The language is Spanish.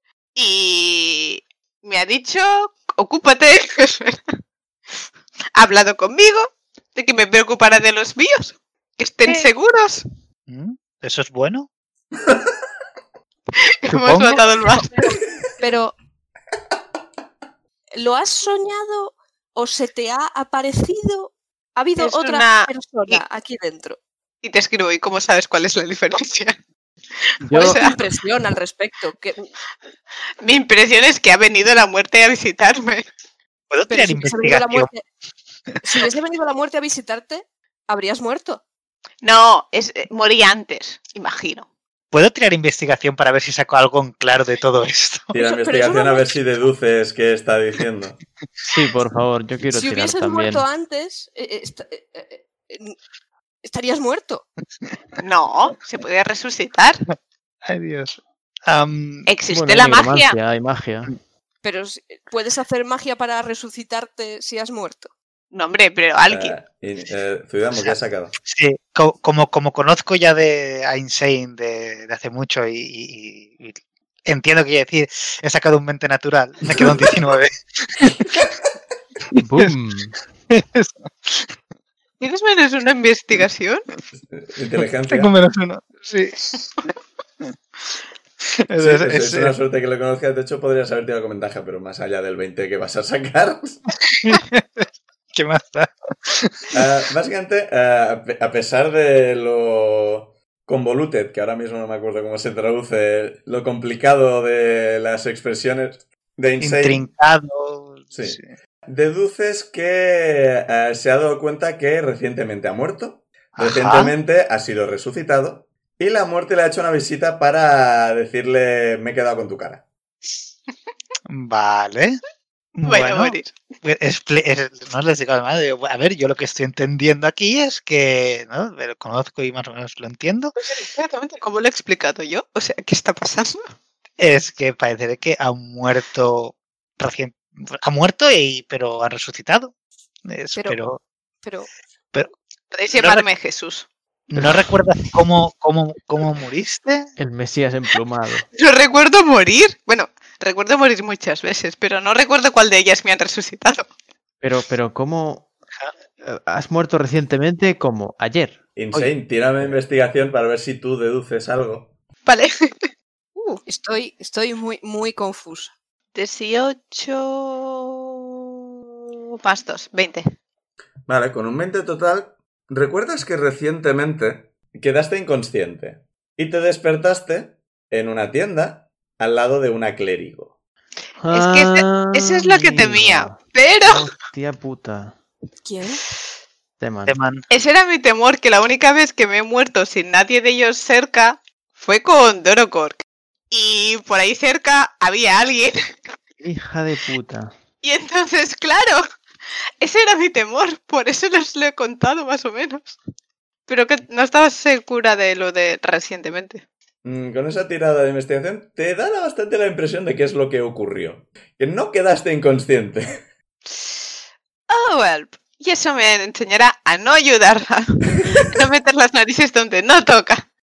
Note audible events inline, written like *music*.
y me ha dicho, ocúpate, *laughs* ha hablado conmigo, de que me preocupara de los míos, que estén Sí. seguros. ¿Mm? ¿Eso es bueno? Hemos Supongo. matado el mar. Pero, ¿lo has soñado o se te ha aparecido? ¿Ha habido Es otra una- persona aquí dentro? Y te escribo, ¿y cómo sabes cuál es la diferencia? *laughs* Yo, ¿Cuál es sea- tu impresión al respecto? Que- Mi impresión es que ha venido la muerte a visitarme. ¿Puedo pero tirar si hubiese venido la investigación? muerte, si hubiese venido la muerte a visitarte, habrías muerto. No, es eh, morí antes, imagino. ¿Puedo tirar investigación para ver si saco algo en claro de todo esto? *laughs* Tira Pero- pero investigación eso no a lo- ver si deduces qué está *laughs* diciendo. sí, por favor, yo quiero si tirar hubieses también. muerto antes, eh, eh, esta- eh, eh, eh, estarías muerto. No, se podía resucitar. Ay, Dios. Eh. Am, Existe Bueno, la hay magia. nigromancia, Hay magia. Pero si- puedes hacer magia para resucitarte si has muerto. No, hombre, pero alguien. Eh, y, eh, Zuidamu, ¿qué has sacado? sí, co- como, como conozco ya de, a Insane de, de hace mucho y, y- y- y entiendo que quiere decir, he sacado un mente natural, me quedo *laughs* en 19. ¡Bum! Este ¿Tienes menos una investigación? Inteligencia. Tengo menos uno, *laughs* sí. Sí, Eso es- es, es es- una suerte que lo conozcas. De hecho, podrías haber tirado con ventaja, pero más allá del 20 que vas a sacar. *laughs* ¿Qué más da? Ah, básicamente, ah, a pe- a pesar de lo convoluted, que ahora mismo no me acuerdo cómo se traduce, lo complicado de las expresiones de Insane, Intrincado. Sí. sí. deduces que ah, se ha dado cuenta que recientemente ha muerto, Ajá. recientemente ha sido resucitado, y la muerte le ha hecho una visita para decirle, me he quedado con tu cara. Vale. Voy a *laughs* Bueno, morir. pues, expli- es- no les digo nada. digo, A ver, yo lo que estoy entendiendo aquí es que, ¿no? Pero conozco y más o menos lo entiendo. Pues Exactamente, como lo he explicado yo? O sea, ¿qué está pasando? Es que parece que ha muerto recién, ha muerto y pero ha resucitado. Es- Pero- pero, Pero Podéis No, no. llamarme Jesús. ¿No recuerdas cómo, cómo, cómo muriste? El Mesías emplumado. No recuerdo morir. Bueno, recuerdo morir muchas veces, pero no recuerdo cuál de ellas me han resucitado. Pero, pero, ¿cómo? eh, ¿Has muerto recientemente? como Ayer. Insane, tírame investigación para ver si tú deduces algo. Vale. Estoy, estoy muy, muy confusa. 18 más 2, 20. Vale, con un 20 total, ¿recuerdas que recientemente quedaste inconsciente y te despertaste en una tienda al lado de una clérigo? Es que ese- Eso es lo que Ah, Amigo. temía, pero Hostia puta. ¿Quién? Te mando. Teman? ese era mi temor, que la única vez que me he muerto sin nadie de ellos cerca fue con Dorocork. Y por ahí cerca había alguien. Hija de puta. Y entonces, claro, *laughs* ese era mi temor, por eso les lo he contado más o menos. Pero que no estaba segura de lo de recientemente. Mm, Con esa tirada de investigación te da la- bastante la impresión de qué es lo que ocurrió. Que no quedaste inconsciente. Oh, well. Y eso me enseñará a no ayudarla, *laughs* a no meter las narices donde no toca.